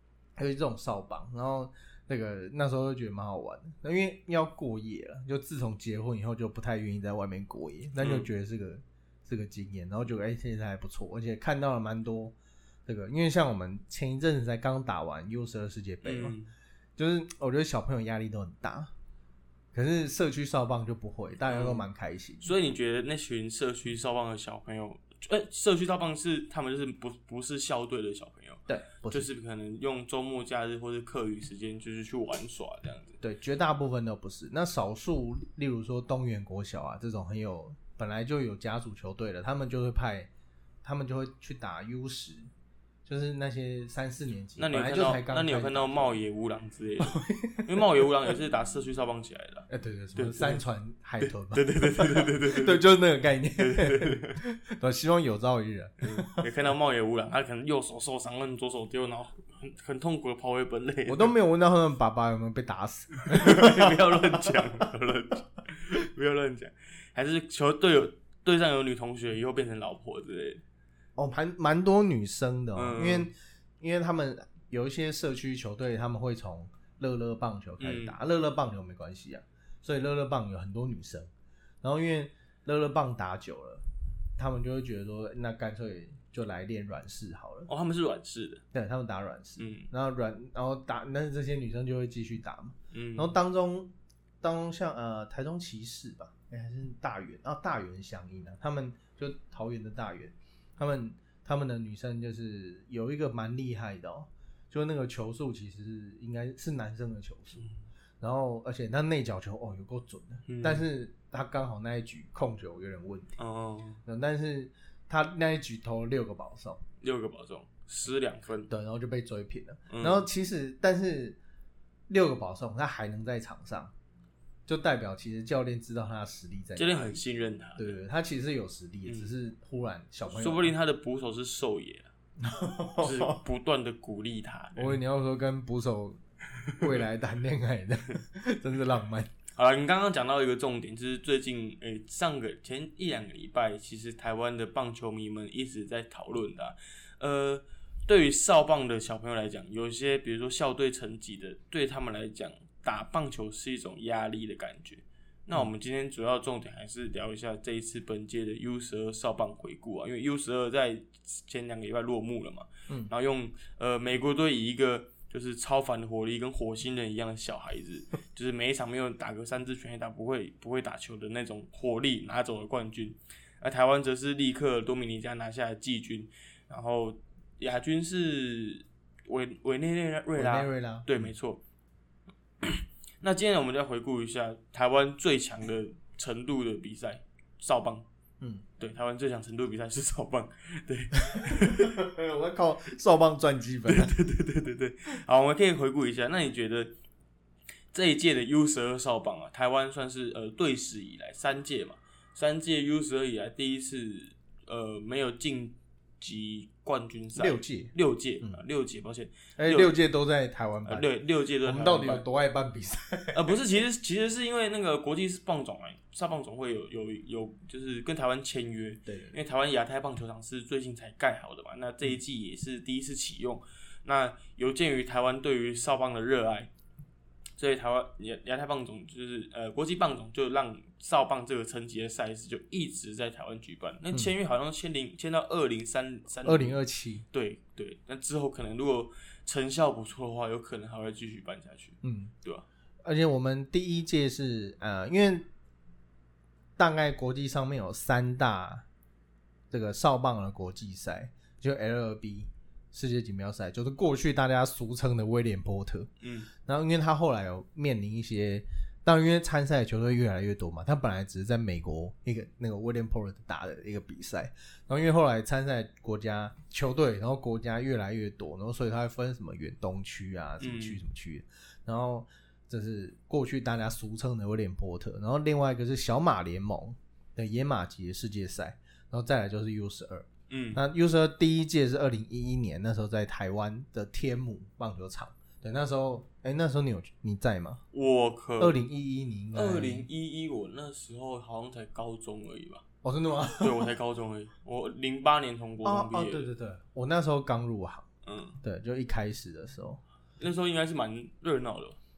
还有这种扫榜，然后那个那时候就觉得蛮好玩的，那因为要过夜了，就自从结婚以后就不太愿意在外面过夜，那就嗯觉得这个、这个经验，然后就哎、现在还不错，而且看到了蛮多这个，因为像我们前一阵子才刚打完 U 十二世界杯嘛，嗯，就是我觉得小朋友压力都很大。可是社区扫棒就不会，大家都蛮开心。嗯所以你觉得那群社区少棒的小朋友，哎、社区少棒是他们就是不不是校队的小朋友，对，不就是是可能用周末假日或者课余时间就是去玩耍这样子。对，绝大部分都不是。那少数，例如说东原国小啊这种很有本来就有家族球队的，他们就会派，他们就会去打 U 十，就是那些三四年级。那你有本来看就才到刚那你有开始看到打茂野乌狼之 类的？因为茂野乌狼也是打社区少棒起来的啊、哎、对对，什对么对山川海豚嘛，对对对对对对 对 对，就是那个概念。 我希望有朝一 日啊、嗯也看到茂野无染，他可能右手受伤，然后左手丢，然后很很痛苦的跑回本垒。我都没有问到他们爸爸有没有被打死。 不要乱讲，不要乱讲，不要乱讲，还是求队友队上有女同学，以后变成老婆之类的。哦，蛮蛮多女生的、哦，嗯因为因为他们有一些社区球队，他们会从乐乐棒球开嗯始打，乐乐棒球没关系啊，所以乐乐棒有很多女生，然后因为乐乐棒打久了，他们就会觉得说，那干脆就来练软式好了，哦，他们是软式的，对他们打软式，嗯然后软然后打，那这些女生就会继续打嘛，嗯，然后当中当中像呃台中骑士吧，哎、还是大园，然后大园相应啊，他们就桃园的大园，他们他们的女生就是有一个蛮厉害的哦，就那个球速其实是应该是男生的球速，然后而且他内角球哦有够准的，嗯但是他刚好那一局控球有点问题，哦，那但是他那一局投了六个保送，六个保中，失两分，对，然后就被追平了。嗯然后其实，但是六个保送，他还能在场上，就代表其实教练知道他的实力在哪。教练很信任他，对对对，他其实有实力，嗯只是忽然小朋友，说不定他的捕手是兽野啊， 就是不断的鼓励他。我以为你要说跟 捕手未来谈恋爱的，真是浪漫。好了，你刚刚讲到一个重点，就是最近诶、上个前一两个礼拜，其实台湾的棒球迷们一直在讨论的啊、呃，对于少棒的小朋友来讲，有一些比如说校队成绩的，对他们来讲，打棒球是一种压力的感觉。那我们今天主要重点还是聊一下这一次本届的 U 十二少棒回顾啊，因为 U 十二在前两个礼拜落幕了嘛，嗯然后用呃美国队以一个就是超凡的火力跟火星人一样的小孩 子，就是每一场没有打个三支全垒打不会不会打球的那种火力拿走了冠军，而台湾则是立刻多米尼加拿下了季军，然后亚军是委委内瑞拉，委内瑞拉对，没错。 那今天我们再回顾一下台湾最强的程度的比赛，少棒。嗯，对，台湾最强程度的比赛是少棒。 我靠，少棒赚基本啊，对对对对，好，我们可以回顾一下。那你觉得这一届的 U 十二少棒啊，台湾算是呃队史以来三届嘛，三届 U 十二以来第一次呃没有晋级冠军赛， 六届，嗯六届、啊六届，抱歉，哎，六届都在台湾呃办，六六届都嗯我在们台湾到底办有多爱办比赛？呃，不是，其实其实是因为那个国际棒总哎，沙棒总会有有有，就是跟台湾签约，对， 因为台湾亚太棒球场是最近才盖好的嘛，那嗯这一季也是第一次启用。那有鉴于台湾对于少棒的热爱，所以台湾亚亚太棒总就是呃国际棒总就让少棒这个层级的赛事就一直在台湾举办。那签约好像签零签到二零三三嗯二零二七，对对，那之后可能如果成效不错的话，有可能还会继续办下去，嗯，对吧、而且我们第一届是呃，因为大概国际上面有三大这个少棒的国际赛，就 LB 世界锦标赛，就是过去大家俗称的威廉波特。嗯然后因为他后来有面临一些，当然因为参赛的球队越来越多嘛，他本来只是在美国一个那个 William Porter 打的一个比赛，然后因为后来参赛国家球队，然后国家越来越多，然后所以他会分什么远东区啊，什么区嗯什么区，然后这是过去大家俗称的威廉波特，然后另外一个是小马联盟的野马级的世界赛，然后再来就是 U 十二，嗯那 U 十二第一届是二零一一年，那时候在台湾的天母棒球场。对，那时候，哎、那时候你有你在吗？我可二零一一，你应该呃二零一一，我那时候好像才高中而已吧？哦，真的吗？对，我才高中而已。我零八年从国哦中毕哦，业对的，对对，我那时候刚入行，嗯，对，就一开始的时候，那时候应该是蛮热闹的。